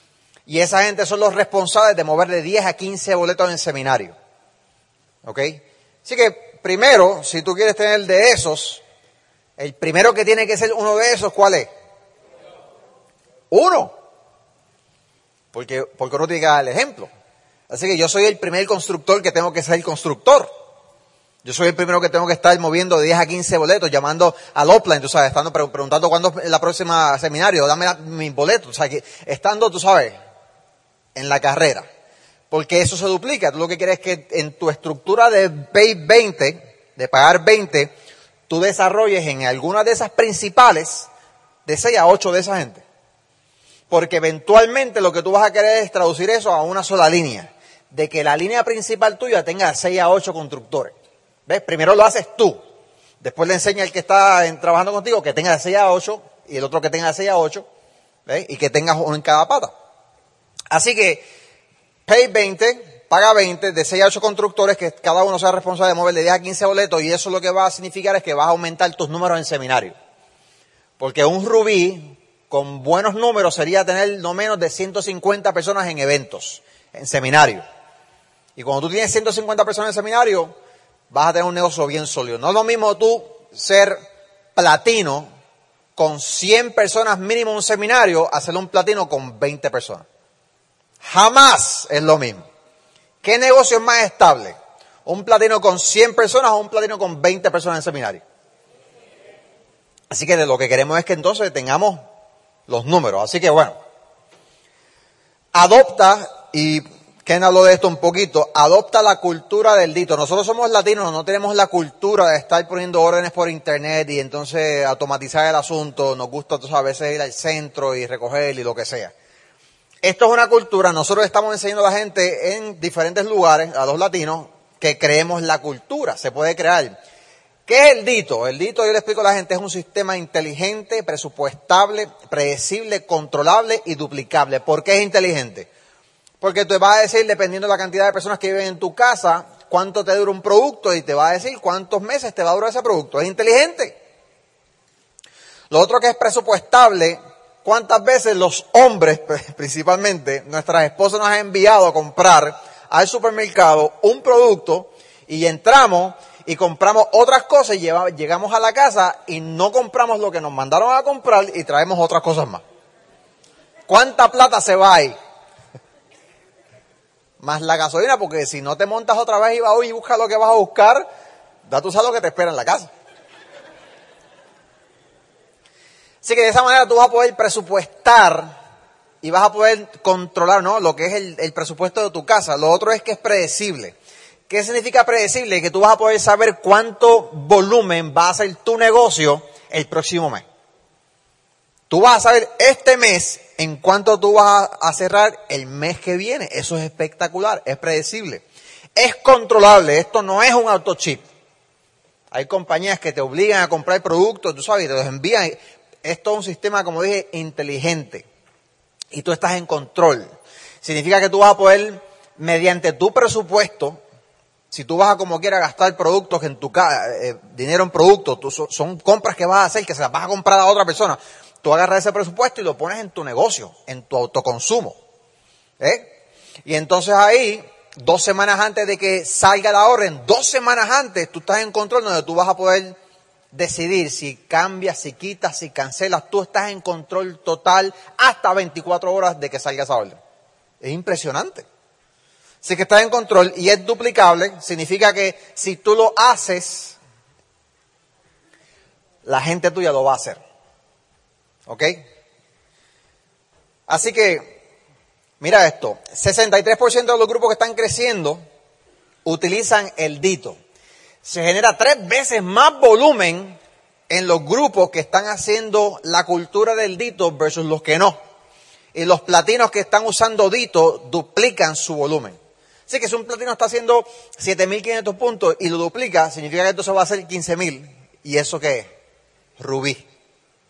Y esa gente son los responsables de mover de 10 a 15 boletos en seminario. ¿Ok? Así que, primero, si tú quieres tener de esos, el primero que tiene que ser uno de esos, ¿cuál es? Uno. Porque, porque uno tiene que dar el ejemplo. Así que yo soy el primer constructor que tengo que ser el constructor. Yo soy el primero que tengo que estar moviendo de 10 a 15 boletos, llamando al offline, tú sabes, estando pre- preguntando cuándo es la próxima seminario, dame la- mis boletos, o sea, que estando, tú sabes, en la carrera. Porque eso se duplica. Tú lo que quieres es que en tu estructura de pay 20, de pagar 20, tú desarrolles en alguna de esas principales de 6 a 8 de esa gente. Porque eventualmente lo que tú vas a querer es traducir eso a una sola línea. De que la línea principal tuya tenga 6 a 8 constructores. ¿Ves? Primero lo haces tú. Después le enseña al que está en- trabajando contigo que tenga de 6 a 8 y el otro que tenga de 6 a 8. ¿Ves? Y que tengas uno en cada pata. Así que, pay 20, paga 20, de 6 a 8 constructores que cada uno sea responsable de mover de 10 a 15 boletos y eso lo que va a significar es que vas a aumentar tus números en seminario. Porque un rubí con buenos números sería tener no menos de 150 personas en eventos, en seminario. Y cuando tú tienes 150 personas en seminario, vas a tener un negocio bien sólido. No es lo mismo tú ser platino con 100 personas mínimo en un seminario, hacer un platino con 20 personas. Jamás es lo mismo. ¿Qué negocio es más estable? ¿Un platino con 100 personas o un platino con 20 personas en seminario? Así que de lo que queremos es que entonces tengamos los números. Así que bueno, adopta, y Ken habló de esto un poquito, adopta la cultura del dito. Nosotros somos latinos, no tenemos la cultura de estar poniendo órdenes por internet y entonces automatizar el asunto. Nos gusta entonces, a veces ir al centro y recoger y lo que sea. Esto es una cultura, nosotros estamos enseñando a la gente en diferentes lugares, a los latinos, que creemos la cultura, se puede crear. ¿Qué es el DITO? El DITO, yo le explico a la gente, es un sistema inteligente, presupuestable, predecible, controlable y duplicable. ¿Por qué es inteligente? Porque te va a decir, dependiendo de la cantidad de personas que viven en tu casa, cuánto te dura un producto y te va a decir cuántos meses te va a durar ese producto. Es inteligente. Lo otro que es presupuestable, cuántas veces los hombres, principalmente, nuestras esposas nos han enviado a comprar al supermercado un producto y entramos y compramos otras cosas y lleva- llegamos a la casa y no compramos lo que nos mandaron a comprar y traemos otras cosas más. ¿Cuánta plata se va ahí? Más la gasolina, porque si no te montas otra vez y vas hoy y buscas lo que vas a buscar, da tú sabes lo que te espera en la casa. Así que de esa manera tú vas a poder presupuestar y vas a poder controlar ¿no? lo que es el, el presupuesto de tu casa. Lo otro es que es predecible. ¿Qué significa predecible? Que tú vas a poder saber cuánto volumen va a ser tu negocio el próximo mes. Tú vas a saber este mes en cuánto tú vas a, a cerrar el mes que viene. Eso es espectacular, es predecible. Es controlable, esto no es un autochip. Hay compañías que te obligan a comprar productos, tú sabes, y te los envían. Es todo un sistema, como dije, inteligente. Y tú estás en control. Significa que tú vas a poder mediante tu presupuesto, si tú vas a como quiera gastar productos en tu casa, dinero en productos, tú so- son compras que vas a hacer, que se las vas a comprar a otra persona, tú agarras ese presupuesto y lo pones en tu negocio, en tu autoconsumo. ¿eh? Y entonces ahí, dos semanas antes de que salga la orden, dos semanas antes, tú estás en control donde tú vas a poder decidir si cambias, si quitas, si cancelas. Tú estás en control total hasta 24 horas de que salga esa orden. Es impresionante. Así que estás en control y es duplicable. Significa que si tú lo haces, la gente tuya lo va a hacer. ¿Ok? Así que Mira esto, 63% de los grupos que están creciendo utilizan el dito. Se genera tres veces más volumen en los grupos que están haciendo la cultura del dito versus los que no. Y los platinos que están usando dito duplican su volumen. Así que si un platino está haciendo 7.500 puntos y lo duplica, significa que esto se va a hacer 15.000. ¿Y eso qué es? Rubí.